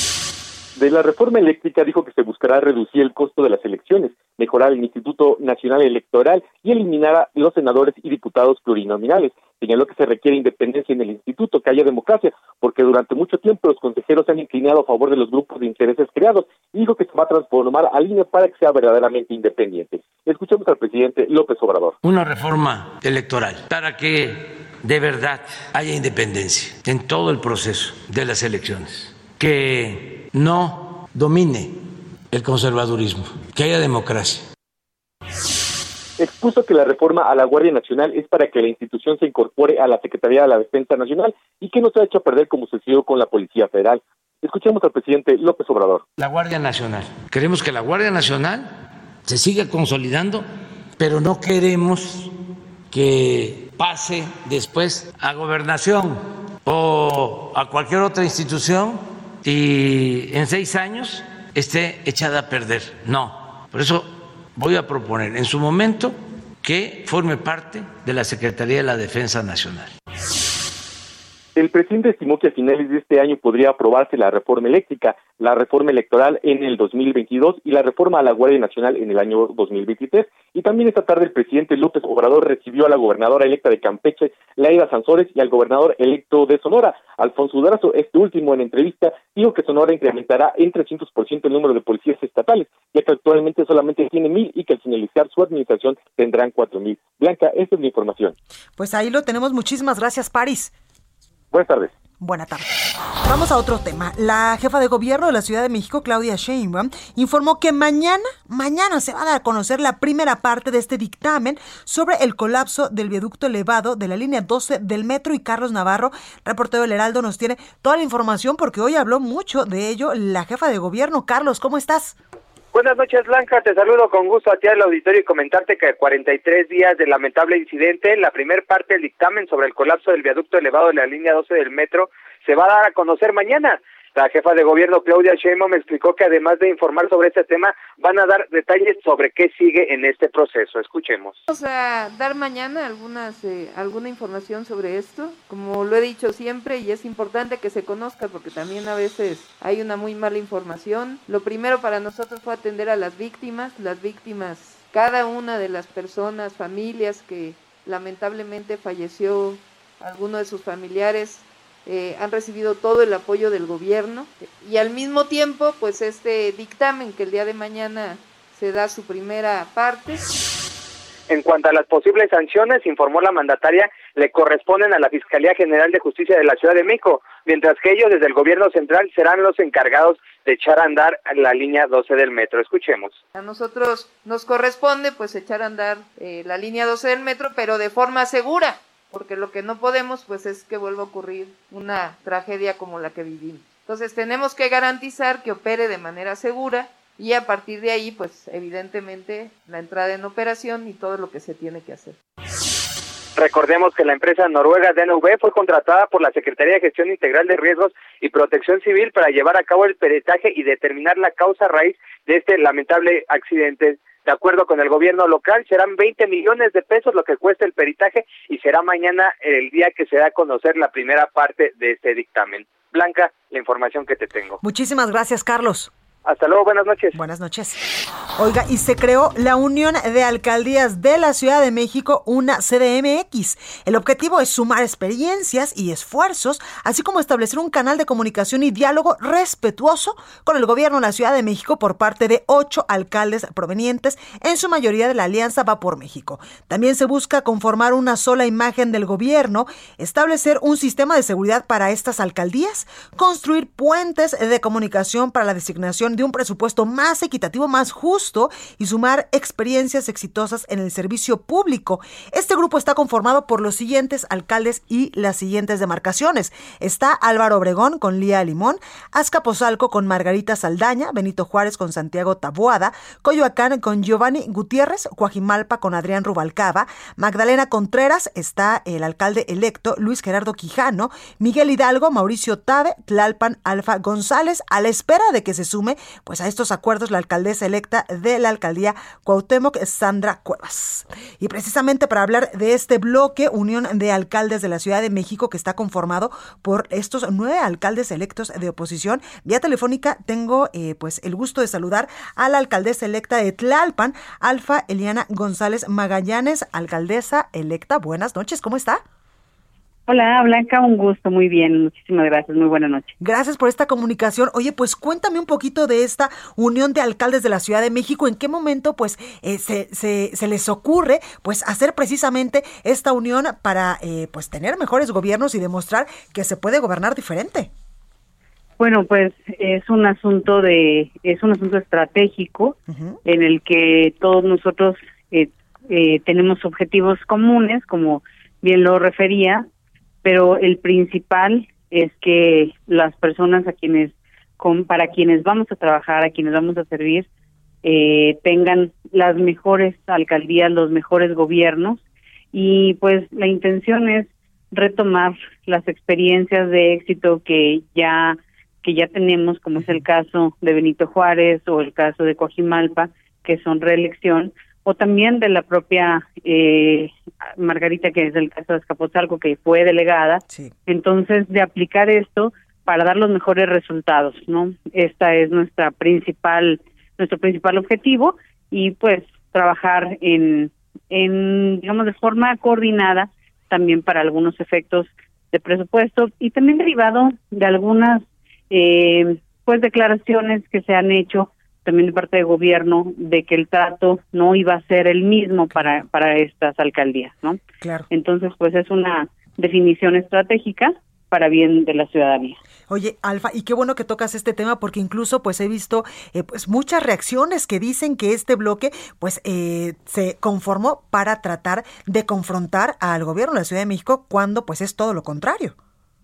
De la reforma eléctrica dijo que se buscará reducir el costo de las elecciones, mejorar el Instituto Nacional Electoral y eliminar a los senadores y diputados plurinominales. Señaló que se requiere independencia en el instituto, que haya democracia, porque durante mucho tiempo los consejeros se han inclinado a favor de los grupos de intereses creados y dijo que se va a transformar a línea para que sea verdaderamente independiente. Escuchemos al presidente López Obrador. Una reforma electoral para que de verdad haya independencia en todo el proceso de las elecciones, que no domine el conservadurismo, que haya democracia expuso que la reforma a la Guardia Nacional es para que la institución se incorpore a la Secretaría de la Defensa Nacional y que no se ha hecho perder como sucedió con la Policía Federal. Escuchemos al presidente López Obrador. La Guardia Nacional. Queremos que la Guardia Nacional se siga consolidando, pero no queremos que pase después a gobernación o a cualquier otra institución y en seis años esté echada a perder. No, por eso voy a proponer en su momento que forme parte de la Secretaría de la Defensa Nacional. El presidente estimó que a finales de este año podría aprobarse la reforma eléctrica, la reforma electoral en el 2022 y la reforma a la Guardia Nacional en el año 2023. Y también esta tarde el presidente López Obrador recibió a la gobernadora electa de Campeche, Laida Sansores, y al gobernador electo de Sonora, Alfonso Durazo. Este último en entrevista dijo que Sonora incrementará en 300% el número de policías estatales, ya que actualmente solamente tiene mil y que al finalizar su administración tendrán cuatro mil. Blanca, esta es mi información. Pues ahí lo tenemos. Muchísimas gracias, París. Buenas tardes. Buenas tardes. Vamos a otro tema. La jefa de gobierno de la Ciudad de México, Claudia Sheinbaum, informó que mañana, mañana se va a dar a conocer la primera parte de este dictamen sobre el colapso del viaducto elevado de la línea 12 del metro y Carlos Navarro, reportero del Heraldo, nos tiene toda la información porque hoy habló mucho de ello la jefa de gobierno. Carlos, ¿cómo estás? Buenas noches, Blanca. Te saludo con gusto a ti al auditorio y comentarte que a 43 días del lamentable incidente, la primer parte del dictamen sobre el colapso del viaducto elevado de la línea 12 del metro se va a dar a conocer mañana. La jefa de gobierno Claudia Sheinbaum explicó que además de informar sobre este tema, van a dar detalles sobre qué sigue en este proceso. Escuchemos. Vamos a dar mañana algunas eh, alguna información sobre esto, como lo he dicho siempre y es importante que se conozca porque también a veces hay una muy mala información. Lo primero para nosotros fue atender a las víctimas, las víctimas, cada una de las personas, familias que lamentablemente falleció alguno de sus familiares eh, han recibido todo el apoyo del gobierno y al mismo tiempo pues este dictamen que el día de mañana se da su primera parte. En cuanto a las posibles sanciones, informó la mandataria, le corresponden a la Fiscalía General de Justicia de la Ciudad de México, mientras que ellos desde el gobierno central serán los encargados de echar a andar la línea 12 del metro. Escuchemos. A nosotros nos corresponde pues echar a andar eh, la línea 12 del metro, pero de forma segura, porque lo que no podemos pues es que vuelva a ocurrir una tragedia como la que vivimos. Entonces tenemos que garantizar que opere de manera segura y a partir de ahí pues evidentemente la entrada en operación y todo lo que se tiene que hacer. Recordemos que la empresa noruega DNV fue contratada por la Secretaría de Gestión Integral de Riesgos y Protección Civil para llevar a cabo el peritaje y determinar la causa raíz de este lamentable accidente. De acuerdo con el gobierno local, serán 20 millones de pesos lo que cuesta el peritaje y será mañana el día que se da a conocer la primera parte de este dictamen. Blanca, la información que te tengo. Muchísimas gracias, Carlos. Hasta luego, buenas noches. Buenas noches. Oiga, y se creó la Unión de Alcaldías de la Ciudad de México, una CDMX. El objetivo es sumar experiencias y esfuerzos, así como establecer un canal de comunicación y diálogo respetuoso con el gobierno de la Ciudad de México por parte de ocho alcaldes provenientes, en su mayoría de la Alianza Va por México. También se busca conformar una sola imagen del gobierno, establecer un sistema de seguridad para estas alcaldías, construir puentes de comunicación para la designación de un presupuesto más equitativo, más justo y sumar experiencias exitosas en el servicio público. Este grupo está conformado por los siguientes alcaldes y las siguientes demarcaciones. Está Álvaro Obregón con Lía Limón, Azcapotzalco con Margarita Saldaña, Benito Juárez con Santiago Taboada, Coyoacán con Giovanni Gutiérrez, Coajimalpa con Adrián Rubalcaba, Magdalena Contreras está el alcalde electo Luis Gerardo Quijano, Miguel Hidalgo, Mauricio Tabe, Tlalpan Alfa González, a la espera de que se sume pues a estos acuerdos la alcaldesa electa de la alcaldía Cuauhtémoc, Sandra Cuevas. Y precisamente para hablar de este bloque, Unión de Alcaldes de la Ciudad de México, que está conformado por estos nueve alcaldes electos de oposición, vía telefónica tengo eh, pues el gusto de saludar a la alcaldesa electa de Tlalpan, Alfa Eliana González Magallanes, alcaldesa electa. Buenas noches, ¿cómo está? Hola, Blanca, un gusto, muy bien, muchísimas gracias, muy buena noche. Gracias por esta comunicación. Oye, pues cuéntame un poquito de esta unión de alcaldes de la Ciudad de México, en qué momento pues eh, se, se, se, les ocurre pues hacer precisamente esta unión para eh, pues tener mejores gobiernos y demostrar que se puede gobernar diferente. Bueno, pues es un asunto de es un asunto estratégico uh -huh. en el que todos nosotros eh, eh, tenemos objetivos comunes, como bien lo refería, pero el principal es que las personas a quienes con, para quienes vamos a trabajar, a quienes vamos a servir, eh, tengan las mejores alcaldías, los mejores gobiernos. Y pues la intención es retomar las experiencias de éxito que ya que ya tenemos, como es el caso de Benito Juárez o el caso de Coajimalpa, que son reelección, o también de la propia eh, Margarita, que es el caso de Escapotzalco, que fue delegada. Sí. Entonces, de aplicar esto para dar los mejores resultados, ¿no? Esta es nuestra principal, nuestro principal objetivo y pues trabajar en, en digamos, de forma coordinada también para algunos efectos de presupuesto y también derivado de algunas eh, pues declaraciones que se han hecho también de parte del gobierno de que el trato no iba a ser el mismo para para estas alcaldías, ¿no? Claro. Entonces, pues es una definición estratégica para bien de la ciudadanía. Oye, Alfa, y qué bueno que tocas este tema porque incluso pues he visto eh, pues muchas reacciones que dicen que este bloque pues eh, se conformó para tratar de confrontar al gobierno de la Ciudad de México cuando pues es todo lo contrario.